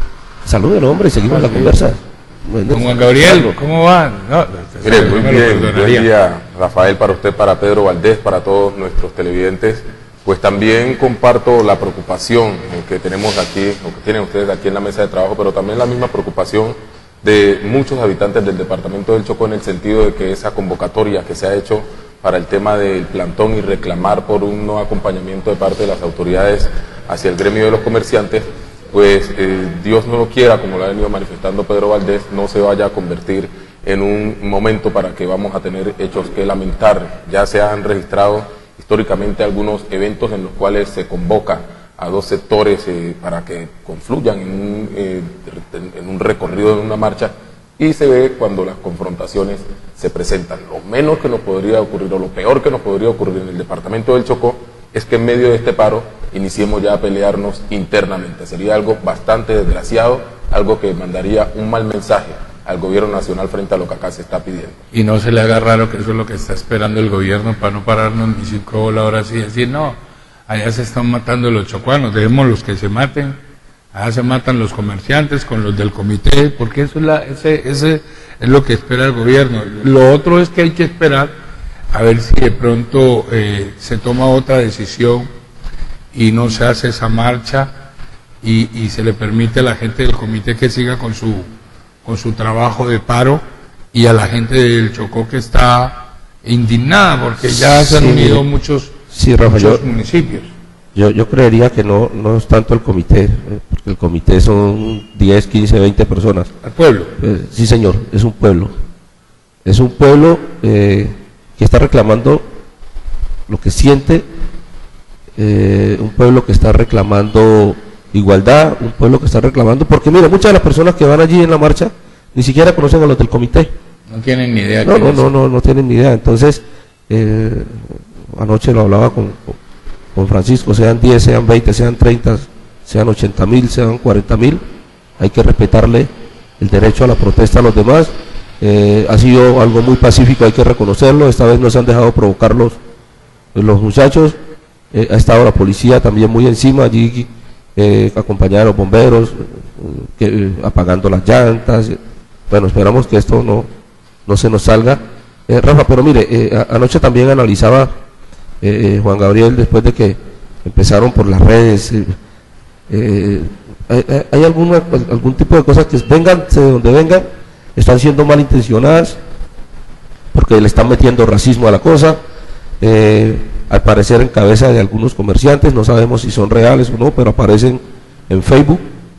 Salúdenlo, hombre, y seguimos la conversa. Bueno, Don Juan Gabriel, ¿cómo va? No, Mire, muy bien, buen día Rafael para usted, para Pedro Valdés, para todos nuestros televidentes. Pues también comparto la preocupación que tenemos aquí, o que tienen ustedes aquí en la mesa de trabajo, pero también la misma preocupación de muchos habitantes del departamento del Chocó en el sentido de que esa convocatoria que se ha hecho para el tema del plantón y reclamar por un no acompañamiento de parte de las autoridades hacia el gremio de los comerciantes, pues eh, Dios no lo quiera, como lo ha venido manifestando Pedro Valdés, no se vaya a convertir en un momento para que vamos a tener hechos que lamentar. Ya se han registrado históricamente algunos eventos en los cuales se convoca a dos sectores eh, para que confluyan en un, eh, en un recorrido, en una marcha, y se ve cuando las confrontaciones se presentan. Lo menos que nos podría ocurrir, o lo peor que nos podría ocurrir en el departamento del Chocó, es que en medio de este paro iniciemos ya a pelearnos internamente. Sería algo bastante desgraciado, algo que mandaría un mal mensaje al gobierno nacional frente a lo que acá se está pidiendo. Y no se le haga raro que eso es lo que está esperando el gobierno para no pararnos ni cinco bolas ahora sí y decir, no, allá se están matando los chocuanos, dejemos los que se maten, allá se matan los comerciantes con los del comité, porque eso es, la, ese, ese es lo que espera el gobierno. Lo otro es que hay que esperar a ver si de pronto eh, se toma otra decisión y no se hace esa marcha y, y se le permite a la gente del comité que siga con su con su trabajo de paro y a la gente del Chocó que está indignada porque ya se han Sí. unido muchos, Sí, Rafa, muchos yo- municipios. Yo, yo creería que no, no es tanto el comité, eh, porque el comité son 10, 15, 20 personas. Al pueblo. Eh, sí, señor, es un pueblo. Es un pueblo eh, que está reclamando lo que siente, eh, un pueblo que está reclamando igualdad, un pueblo que está reclamando, porque mira, muchas de las personas que van allí en la marcha ni siquiera conocen a los del comité. No tienen ni idea. No, no, no, no, no tienen ni idea. Entonces, eh, anoche lo hablaba con, con Francisco, sean 10, sean 20, sean 30, sean 80 mil, sean 40 mil, hay que respetarle el derecho a la protesta a los demás Eh, ha sido algo muy pacífico, hay que reconocerlo. Esta vez no se han dejado provocar los, los muchachos. Eh, ha estado la policía también muy encima allí, eh, acompañada de los bomberos, que, apagando las llantas. Bueno, esperamos que esto no, no se nos salga. Rafa, pero mire, anoche también analizaba Juan Gabriel después de que empezaron por las redes. hay, alguna, algún tipo de cosas que vengan de donde vengan están siendo malintencionadas porque le están metiendo racismo a la cosa, eh, al parecer en cabeza de algunos comerciantes, no sabemos si son reales o no, pero aparecen en Facebook,